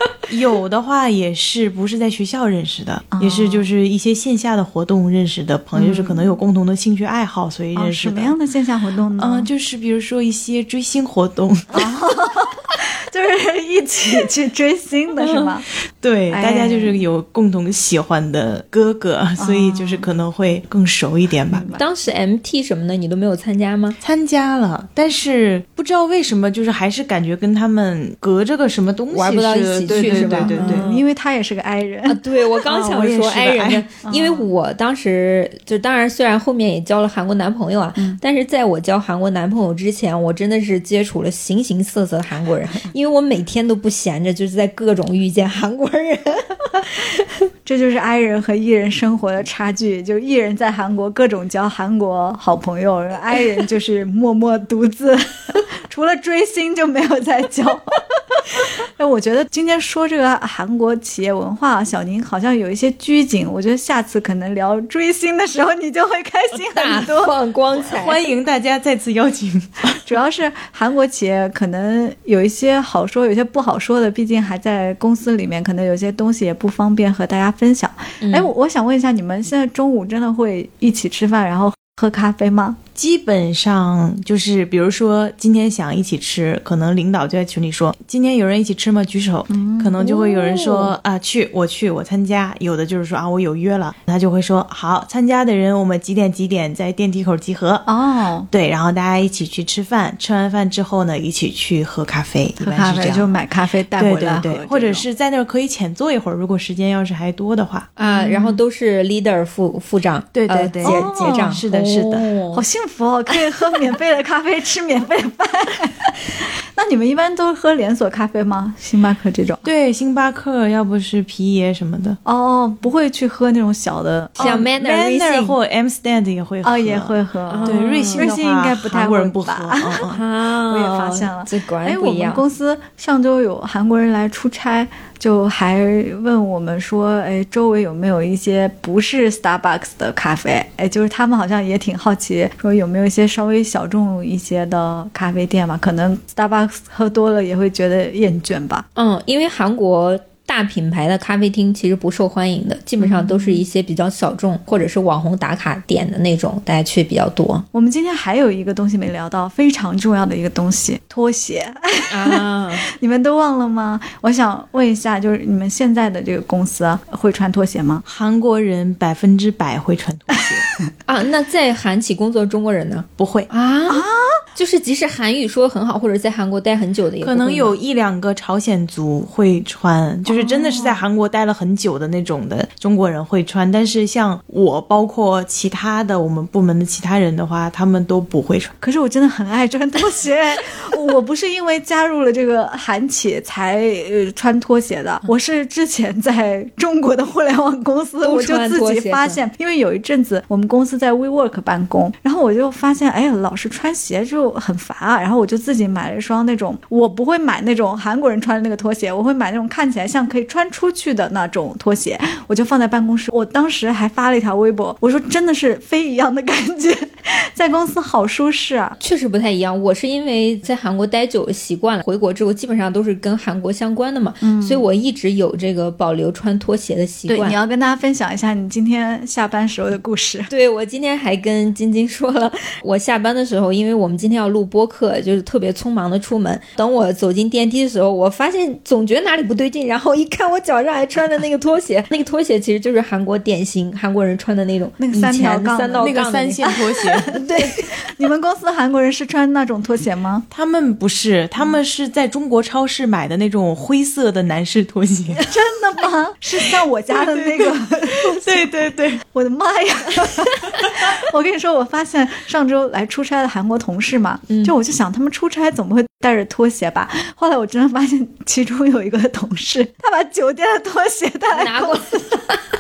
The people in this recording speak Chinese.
有的话也是不是在学校认识的，哦也是就是一些线下的活动认识的朋友，就是可能有共同的兴趣爱好，所以啊，认识嗯什的。么样的呃线下活动呢？嗯，就是比如说一些追星活动，就是一起去追星的是吗？对，哎大家就是有共同喜欢的哥哥，哦所以就是可能会更熟一点吧。当时 MT 什么的你都没有参加吗？参加了，但是不知道为什么，就是还是感觉跟他们隔着个什么东西玩不到一是起对去对是吧对对对，嗯因为他也是个 I 人啊，对我刚啊想我也说是的 i 人哎的，因为我当时就当然虽然后面也交了韩国男朋友啊，嗯但是在我交韩国男朋友之前，我真的是接触了形形色色的韩国 人，因为我每天都不闲着，就是在各种遇见韩国 人。这就是 i 人和 e 人生活的差距，就 e 人在韩国各种交韩国好朋友然后，i 人就是默默独自， 除了追星就没有再交。 那我觉得今天说这个韩国企业文化，啊小宁好像有一些拘谨，我觉得下次可能聊追星的时候，你就会开心大很多。 放光彩，欢迎大家再次邀请。主要是韩国企业可能有一些好说，有些不好说的，毕竟还在公司里面，可能有些东西也不方便和大家分享。嗯哎、我我想问一下，你们现在中午真的会一起吃饭，然后喝咖啡吗？基本上就是，比如说今天想一起吃，可能领导就在群里说：“今天有人一起吃吗？举手。嗯可能就会有人说：“哦啊，去，我去，我参加。”有的就是说：“啊，我有约了。”他就会说：“好，参加的人我们几点几点在电梯口集合。哦，对，然后大家一起去吃饭，吃完饭之后呢，一起去喝咖啡，一喝般咖是这啡样。就买咖啡带对回来对喝对，或者是在那儿可以浅坐一会儿，如果时间要是还多的话。啊，然后都是 leader 副副长，嗯对对呃对哦结结账，是的是的哦好幸福哦，可以喝免费的咖啡，吃免费的 饭。那你们一般都喝连锁咖啡吗？星巴克这种？对，星巴克要不是皮爷什么的，哦，不会去喝那种小的像 Manner 微哦 Manner 信或 M Stand 也会喝哦，也会喝。对，瑞幸瑞的幸话应该不太韩国人会不喝。吧嗯嗯啊，我也发现了这果然哎，不我一们样。公司上周有韩国人来出差，就还问我们说，哎，周围有没有一些不是 Starbucks 的咖啡？哎，就是他们好像也挺好奇，说有没有一些稍微小众一些的咖啡店嘛？可能 Starbucks 喝多了也会觉得厌倦吧。嗯，因为韩国大品牌的咖啡厅其实不受欢迎的，基本上都是一些比较小众或者是网红打卡点的那种，大家去比较多我们今天还有一个东西没聊到，非常重要的一个东西——拖鞋。 啊。你们都忘了吗？我想问一下，就是你们现在的这个公司啊会穿拖鞋吗？ 韩国人百分之百会穿拖 鞋， 啊，那在韩企工作的中国人呢？不会，啊啊，就是即使韩语说得很好，或者在韩国待很久的也不可会能有吗一两个朝鲜族会穿，就是真的是在韩国待了很久的那种的中国人会穿，但是像我，包括其他的我们部门的其他人的话，他们都不会穿。可是我真的很爱穿拖 鞋，我不是因为加入了这个韩企才呃穿拖鞋的，嗯我是之前在中国的互联网公司，都我就穿自拖己鞋发的现，因为有一阵子我们公司在 WeWork 办公，然后我就发现，哎呀，老是穿鞋就很烦啊，然后我就自己买了一双那种，我不会买那种韩国人穿的那个拖鞋，我会买那种看起来像可以穿出去的那种拖鞋，我就放在办公室。我当时还发了一条微博，我说真的是飞一样的感觉，在公司好舒适啊。确实不太一样。我是因为在韩国待久了习惯了，回国之后基本上都是跟韩国相关的嘛，所以我一直有这个保留穿拖鞋的习对，惯你。要跟大家分享一下你今天下班时候的故事。 对，我今天还跟晶晶说了，我下班的时候，因为我们今天要录播客，就是特别匆忙的出门。等我走进电梯的时候，我发现总觉得哪里不对劲，然后一看我脚上还穿着那个拖鞋，那个拖鞋其实就是韩国典型韩国人穿的那种，那个以三条前杠的三道哦那杠的那种。拖鞋，呃 对，你们公司韩国人是穿那种拖鞋吗？ 他们不是，他们是在中国超市买的那种灰色的男士拖鞋。 真的吗？是像我家的那个， 对对对， 我的妈呀！ 我跟你说，我发现上周来出差的韩国同事嘛，就我就想他们出差总不会带着拖鞋吧？后来我真的发现，其中有一个同事，他把酒店的拖鞋带来拿过来。